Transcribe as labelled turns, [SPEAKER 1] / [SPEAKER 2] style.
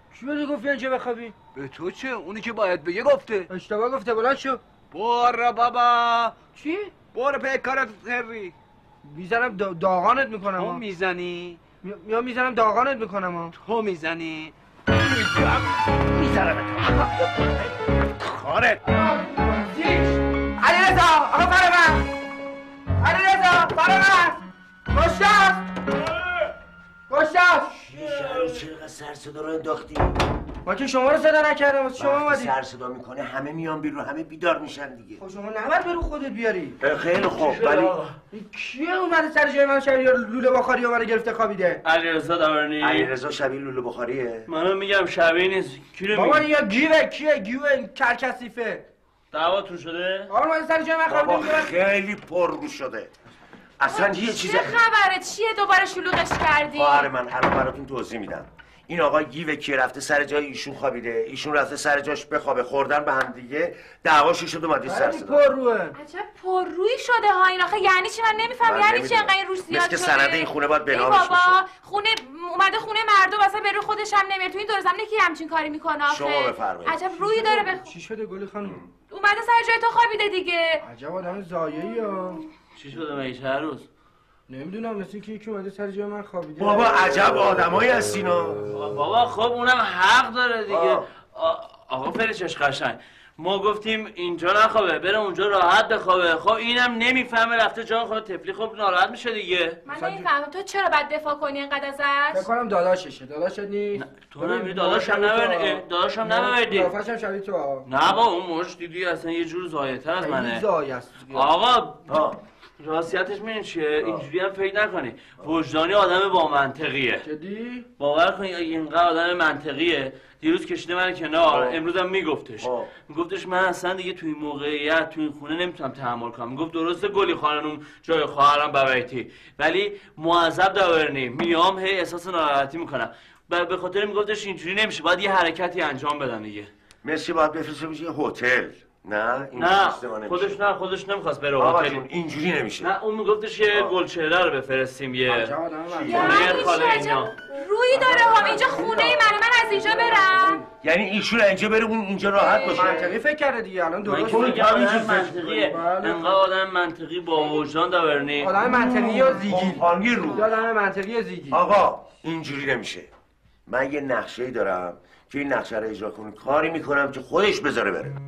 [SPEAKER 1] چی بودی گفتی اینجا بخوابی؟
[SPEAKER 2] به تو چه؟ اونی که باید بگه گفته.
[SPEAKER 1] اشتباه گفته بلند شو.
[SPEAKER 2] برو بابا.
[SPEAKER 1] چی؟
[SPEAKER 2] برو په کارت هری
[SPEAKER 1] می‌زنم دا- داغانت
[SPEAKER 2] تو
[SPEAKER 1] می‌کنم
[SPEAKER 2] می‌زنی؟
[SPEAKER 1] می- یا می‌زنم داغانت می‌کنم
[SPEAKER 2] تو می‌زنی؟
[SPEAKER 1] علی رضا آقا فرمان. علی رضا فرمان.
[SPEAKER 3] چرا سر صدا رو انداختی؟
[SPEAKER 1] ما که شما رو صدا نکردم واسه شما اومدی
[SPEAKER 3] سر صدا می‌کنه همه میان بیرون همه بیدار میشن دیگه.
[SPEAKER 1] خب شما نباید برو خودت بیاری.
[SPEAKER 3] خیلی خوب ولی
[SPEAKER 1] کیه اومده سر جای من شبیه لوله بخاری اومده گرفته خوابیده؟
[SPEAKER 4] علیرضا دارانی
[SPEAKER 3] علیرضا شبیه لولو بخاریه.
[SPEAKER 4] منم میگم شبیه نیست. کی رو
[SPEAKER 1] بابا یا گیوه کیه؟ گیوه این کرکسیفه.
[SPEAKER 4] دعواتون شده؟
[SPEAKER 1] آقا اومده سر جای من خوابیده میگه
[SPEAKER 3] خیلی پرگوش شده. اصلا یه چیز
[SPEAKER 5] چه خبره؟ چیه دوباره شلوغش کردی؟
[SPEAKER 3] خواهر من الان براتون توضیح میدم. این آقا گیو کی رفته سر جای ایشون خوابیده. ایشون رفته سر جاش بخوابه. خوردن به هم دیگه. دعواشو شد اومدی سر صدا.
[SPEAKER 1] پر روه
[SPEAKER 5] عجب پررویی شده ها. این آخه یعنی چی؟ من نمیفهم.
[SPEAKER 3] من
[SPEAKER 5] یعنی چی. انقدر این روش زیاد شده؟
[SPEAKER 3] سنده این خونه باید
[SPEAKER 5] ای
[SPEAKER 3] بنامش
[SPEAKER 5] بابا
[SPEAKER 3] بشه
[SPEAKER 5] خونه اومده خونه مردم اصلا به روی خودش هم نمیره تو این دور زمینه کی همچین کاری می‌کنه آخه؟
[SPEAKER 3] شما بفرمایید.
[SPEAKER 5] عجب روی داره به
[SPEAKER 1] چی شده گلی خانم؟
[SPEAKER 5] اومده سر جای تو خوابیده دیگه.
[SPEAKER 1] عجب آدم زایه‌ای ها.
[SPEAKER 4] چی شده مگه؟ روز؟
[SPEAKER 1] نمی‌دونم مثل اینکه یکی اومده سر جای من خوابیده.
[SPEAKER 3] بابا عجب آدمایی هستین ها.
[SPEAKER 4] بابا خب اونم حق داره دیگه.
[SPEAKER 3] آه.
[SPEAKER 4] آقا فریچش قشنگ. ما گفتیم اینجا نخوابه بره اونجا راحت بخوابه. خب اینم نمی‌فهمه رفته جان خود تفلی خب ناراحت میشه دیگه.
[SPEAKER 5] من نمی‌فهمم. تو چرا باید دفاع کنی اینقدر
[SPEAKER 1] فکر
[SPEAKER 5] ازش
[SPEAKER 1] کنم داداششه. داداشت نیست.
[SPEAKER 4] تو نمیری داداشم نبردی داداشم نبردی
[SPEAKER 1] قیافه‌ش شبیه تو.
[SPEAKER 4] نه با اون مش دیدی اصلا یه جور زایتر از منه.
[SPEAKER 1] زایه است.
[SPEAKER 4] آقا راستیتش می‌دونی چیه؟ اینجوری هم فکر نکنی. وجدانی آدم با منطقیه
[SPEAKER 1] جدی؟
[SPEAKER 4] باور کنی اینقدر آدم منطقیه. دیروز کشیده من کنار. امروز هم میگفتش. میگفتش من اصلا دیگه توی این موقعیت توی این خونه نمی‌تونم تحمل کنم. می‌گفت درسته گلی خانم جای خواهرم ببیتی ولی معذب داورنی میام هی احساس ناراحتی می‌کنم. به خاطر میگفتش اینجوری نمیشه. باید یه حرکتی انجام بدن دیگه.
[SPEAKER 3] مسی باید بفرسته یه هتل. نه این
[SPEAKER 4] نه. خودش نه خودش نمی‌خواست بره
[SPEAKER 3] آقا
[SPEAKER 4] هتل.
[SPEAKER 3] جون اینجوری نمیشه.
[SPEAKER 4] نه اون میگفتش یه. گلچهره رو بفرستیم یه
[SPEAKER 5] یعنی
[SPEAKER 4] خاله
[SPEAKER 5] چه
[SPEAKER 4] اینا.
[SPEAKER 5] روی داره هم اینجا خونه منه من از اینجا برم.
[SPEAKER 3] یعنی ایشون اینجا بره اون اینجا راحت باشه.
[SPEAKER 1] منطقی فکر کرده دیگه الان
[SPEAKER 4] من
[SPEAKER 1] درست
[SPEAKER 4] که
[SPEAKER 3] چیز فکر
[SPEAKER 4] منطقیه.
[SPEAKER 1] بله.
[SPEAKER 4] انقدر آدم منطقی با وجدان داورنی
[SPEAKER 1] آدم منطقی و زیگی؟
[SPEAKER 3] رو.
[SPEAKER 1] آدم منطقی و زیگی؟
[SPEAKER 3] آقا اینجوری نمیشه. من یه نقشه دارم که این نقشه رو اجرا کنی کاری می‌کنم که خودش بذاره بره.